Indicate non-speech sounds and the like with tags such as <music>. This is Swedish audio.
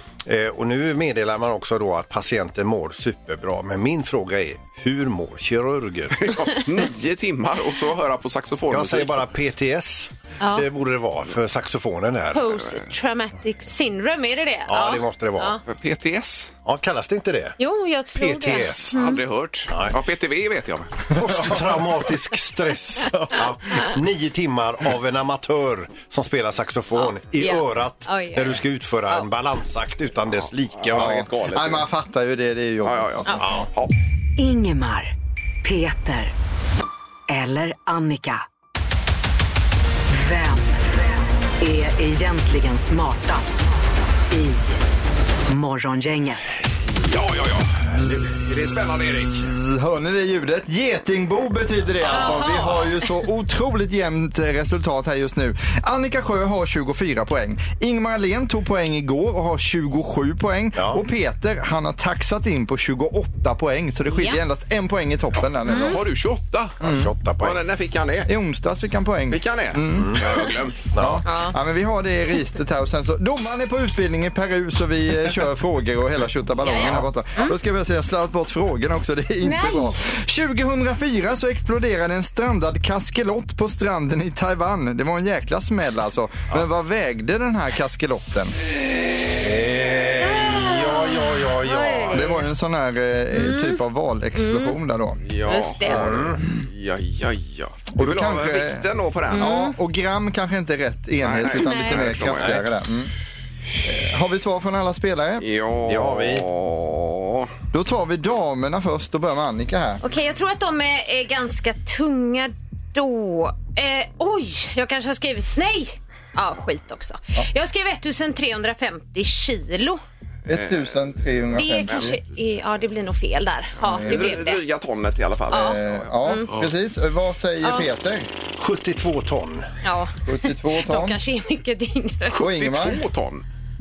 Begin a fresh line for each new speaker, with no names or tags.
Eh, och nu meddelar man också då att patienten mår superbra. Men min fråga är, hur
<laughs>
mår kirurger?
Ja, nio timmar och så höra på saxofonmusik.
Jag säger bara PTS.
Ja.
Det borde det vara för saxofonen här.
Post traumatic syndrome, är det det?
Ja, det måste det vara.
Ja.
PTS?
Ja, kallas det inte det?
Jo, jag tror det.
PTS.
Aldrig hört.
Nej.
Ja, PTV vet
<laughs>
jag.
Posttraumatisk stress. Ja. Nio timmar av en amatör som spelar saxofon i
Ja.
örat
Oj, oj,
när du
oj.
ska utföra en balansakt utan dess like.
Ja, helt galet.
Nej, man fattar ju det. Det är ju jobbigt.
Ja, ja, ja. ja. ja.
Ingemar, Peter eller Annika. Vem är egentligen smartast i Morgongänget.
Ja, ja, ja. Det, det är spännande, Erik.
Hör ni det ljudet? Getingbo betyder det alltså. Vi har ju så otroligt jämnt eh, resultat här just nu. Annika Sjö har 24 poäng. Ingmar Ahlén tog poäng igår och har 27 poäng.
Ja.
Och Peter, han har taxat in på 28 poäng. Så det skiljer
Ja.
endast en poäng i toppen där nu då.
Har du 28?
28
Ja,
poäng.
när- när fick han det?
I onsdags fick han poäng.
Fick han det? Jag har glömt.
Ja.
Ja. men vi har det i registret här och sen så domaren är på utbildning i Peru så vi eh, kör frågor och hela tjottaballongen här borta. Då ska vi se, jag har slarvat bort frågorna också, det är inte
Nej.
bra. 2004 så exploderade en strandad kaskelott på stranden i Taiwan. Det var en jäkla smäll alltså. Men vad vägde den här kaskelotten?
Ja, ja, ja, ja.
Det var ju en sån här eh, typ av valexplosion där då.
Ja.
Just det.
Mm. Ja, ja, ja. Du
då
vill ha
kanske-
vikten då på den?
Mm.
Ja, och gram kanske inte är rätt enhet
Nej,
utan
nej. Nej,
lite mer
jag förstår.
kraftigare där. Mm. Eh, Har vi svar från alla spelare?
Ja.
Det har vi.
Då tar vi damerna först. Då börjar med Annika här.
Okej, jag tror att de är, är ganska tunga då. Eh, oj, jag kanske har skrivit... Nej! Ja, skit också. Jag skrev 1350 kilo.
1350.
Det kanske är, Ja, det blir nog fel där. Ja, det blev det.
Dryga tonnet i alla fall.
Ja.
Eh, Ja, precis. Eh, Vad säger Peter?
72 ton.
Ja.
72
De
ton.
kanske är mycket tyngre.
Och
Det
Ingemar?
är två ton.